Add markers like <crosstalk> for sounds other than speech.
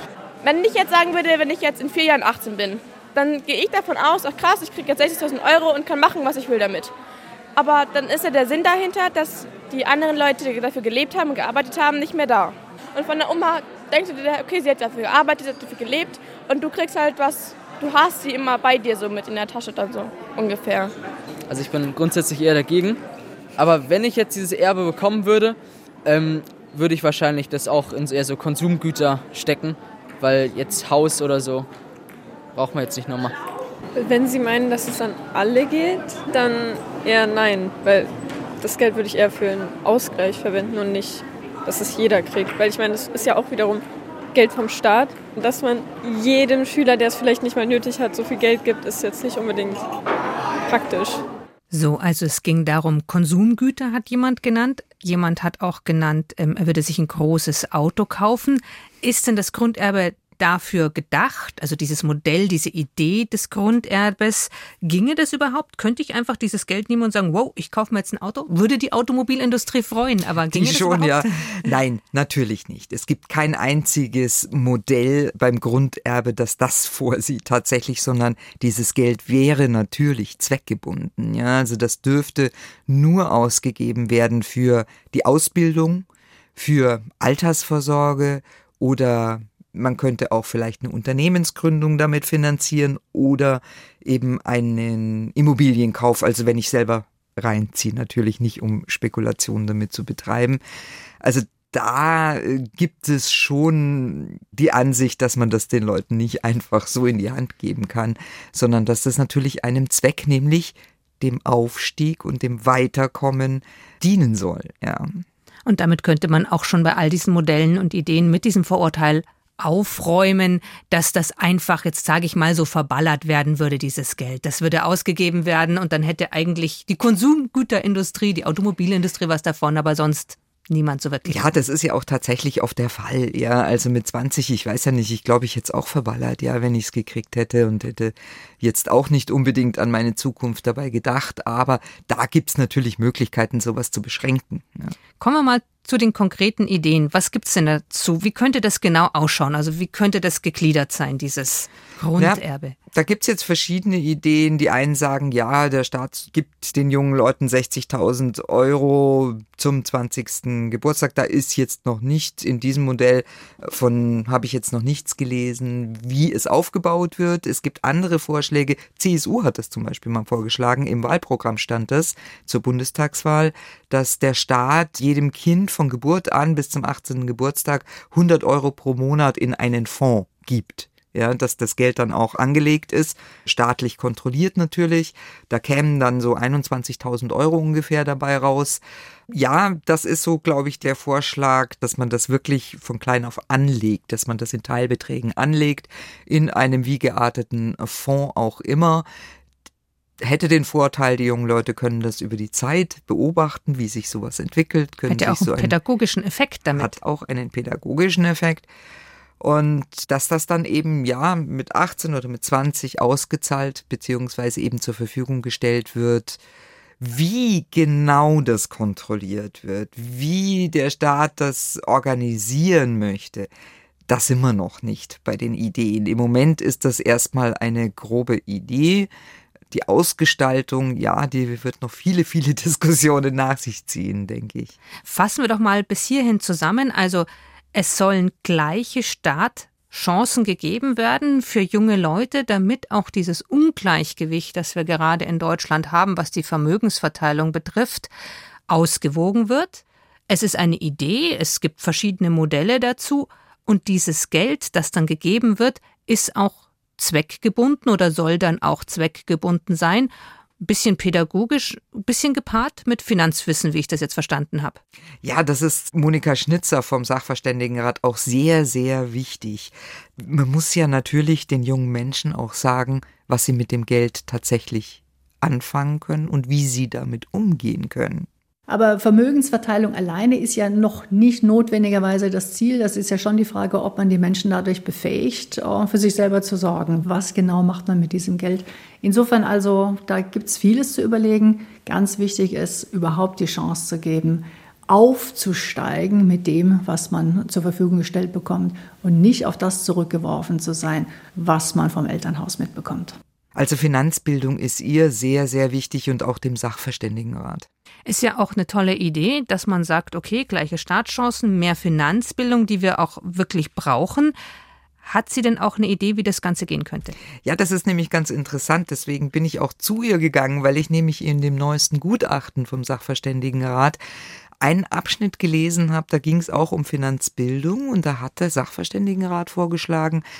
Wenn ich jetzt sagen würde, wenn ich jetzt in vier Jahren 18 bin, dann gehe ich davon aus, ach krass, ich kriege jetzt 60.000 Euro und kann machen, was ich will damit. Aber dann ist ja der Sinn dahinter, dass die anderen Leute, die dafür gelebt haben und gearbeitet haben, nicht mehr da. Und von der Oma denkst du dir, okay, sie hat dafür gearbeitet, sie hat dafür gelebt und du kriegst halt was, du hast sie immer bei dir so mit in der Tasche dann so ungefähr. Also ich bin grundsätzlich eher dagegen. Aber wenn ich jetzt dieses Erbe bekommen würde, ähm, würde ich wahrscheinlich das auch in eher so Konsumgüter stecken weil jetzt Haus oder so braucht man jetzt nicht nochmal. Wenn Sie meinen, dass es an alle geht, dann eher nein, weil das Geld würde ich eher für einen Ausgleich verwenden und nicht, dass es jeder kriegt. Weil ich meine, das ist ja auch wiederum Geld vom Staat. Und dass man jedem Schüler, der es vielleicht nicht mal nötig hat, so viel Geld gibt, ist jetzt nicht unbedingt praktisch. So, also es ging darum, Konsumgüter hat jemand genannt. Jemand hat auch genannt, ähm, er würde sich ein großes Auto kaufen. Ist denn das Grunderbe dafür gedacht, also dieses Modell, diese Idee des Grunderbes, ginge das überhaupt? Könnte ich einfach dieses Geld nehmen und sagen, wow, ich kaufe mir jetzt ein Auto? Würde die Automobilindustrie freuen, aber ginge die das schon, überhaupt? ja. Nein, natürlich nicht. Es gibt kein einziges Modell beim Grunderbe, das das vorsieht tatsächlich, sondern dieses Geld wäre natürlich zweckgebunden. Ja, also das dürfte nur ausgegeben werden für die Ausbildung, für Altersvorsorge oder man könnte auch vielleicht eine Unternehmensgründung damit finanzieren oder eben einen Immobilienkauf, also wenn ich selber reinziehe, natürlich nicht, um Spekulationen damit zu betreiben. Also da äh, gibt es schon die Ansicht, dass man das den Leuten nicht <laughs> einfach so in die Hand geben kann, sondern dass das natürlich einem Zweck, nämlich dem Aufstieg und dem Weiterkommen dienen soll, ja. Und damit könnte man auch schon bei all diesen Modellen und Ideen mit diesem Vorurteil aufräumen, dass das einfach, jetzt sage ich mal, so verballert werden würde, dieses Geld. Das würde ausgegeben werden und dann hätte eigentlich die Konsumgüterindustrie, die Automobilindustrie was davon, aber sonst niemand so wirklich. Ja, das ist ja auch tatsächlich oft der Fall. Ja, also mit 20, ich weiß ja nicht, ich glaube, ich hätte es auch verballert, ja, wenn ich es gekriegt hätte und hätte jetzt auch nicht unbedingt an meine Zukunft dabei gedacht. Aber da gibt's natürlich Möglichkeiten, sowas zu beschränken. Ja. Kommen wir mal zu den konkreten Ideen. Was gibt's denn dazu? Wie könnte das genau ausschauen? Also wie könnte das gegliedert sein, dieses Grunderbe? Ja, da gibt's jetzt verschiedene Ideen. Die einen sagen, ja, der Staat gibt den jungen Leuten 60.000 Euro zum 20. Geburtstag. Da ist jetzt noch nicht in diesem Modell von, habe ich jetzt noch nichts gelesen, wie es aufgebaut wird. Es gibt andere Vorschläge. CSU hat das zum Beispiel mal vorgeschlagen. Im Wahlprogramm stand das zur Bundestagswahl, dass der Staat jedem Kind von Geburt an bis zum 18. Geburtstag 100 Euro pro Monat in einen Fonds gibt ja, dass das Geld dann auch angelegt ist, staatlich kontrolliert natürlich. Da kämen dann so 21.000 Euro ungefähr dabei raus. Ja, das ist so, glaube ich, der Vorschlag, dass man das wirklich von klein auf anlegt, dass man das in Teilbeträgen anlegt, in einem wie gearteten Fonds auch immer hätte den Vorteil, die jungen Leute können das über die Zeit beobachten, wie sich sowas entwickelt. Können Hätte auch sich einen so pädagogischen Effekt damit. Hat auch einen pädagogischen Effekt. Und dass das dann eben ja mit 18 oder mit 20 ausgezahlt beziehungsweise eben zur Verfügung gestellt wird, wie genau das kontrolliert wird, wie der Staat das organisieren möchte, das sind wir noch nicht bei den Ideen. Im Moment ist das erstmal eine grobe Idee. Die Ausgestaltung, ja, die wird noch viele, viele <laughs> Diskussionen nach sich ziehen, denke ich. Fassen wir doch mal bis hierhin zusammen. Also es sollen gleiche Startchancen gegeben werden für junge Leute, damit auch dieses Ungleichgewicht, das wir gerade in Deutschland haben, was die Vermögensverteilung betrifft, ausgewogen wird. Es ist eine Idee, es gibt verschiedene Modelle dazu und dieses Geld, das dann gegeben wird, ist auch zweckgebunden oder soll dann auch zweckgebunden sein bisschen pädagogisch, bisschen gepaart mit Finanzwissen, wie ich das jetzt verstanden habe. Ja, das ist Monika Schnitzer vom Sachverständigenrat auch sehr, sehr wichtig. Man muss ja natürlich den jungen Menschen auch sagen, was sie mit dem Geld tatsächlich anfangen können und wie sie damit umgehen können. Aber Vermögensverteilung alleine ist ja noch nicht notwendigerweise das Ziel. Das ist ja schon die Frage, ob man die Menschen dadurch befähigt, äh, für sich selber zu sorgen. Was genau macht man mit diesem Geld? Insofern also, da gibt es vieles zu überlegen. Ganz wichtig ist, überhaupt die Chance zu geben, aufzusteigen mit dem, was man zur Verfügung gestellt bekommt und nicht auf das zurückgeworfen zu sein, was man vom Elternhaus mitbekommt. Also Finanzbildung ist ihr sehr, sehr wichtig und auch dem Sachverständigenrat. Ist ja auch eine tolle Idee, dass man sagt, okay, gleiche Startchancen, mehr Finanzbildung, die wir auch wirklich brauchen. Hat sie denn auch eine Idee, wie das Ganze gehen könnte? Ja, das ist nämlich ganz interessant. Deswegen bin ich auch zu ihr gegangen, weil ich nämlich in dem neuesten Gutachten vom Sachverständigenrat einen Abschnitt gelesen habe. Da ging es auch um Finanzbildung und da hat der Sachverständigenrat vorgeschlagen,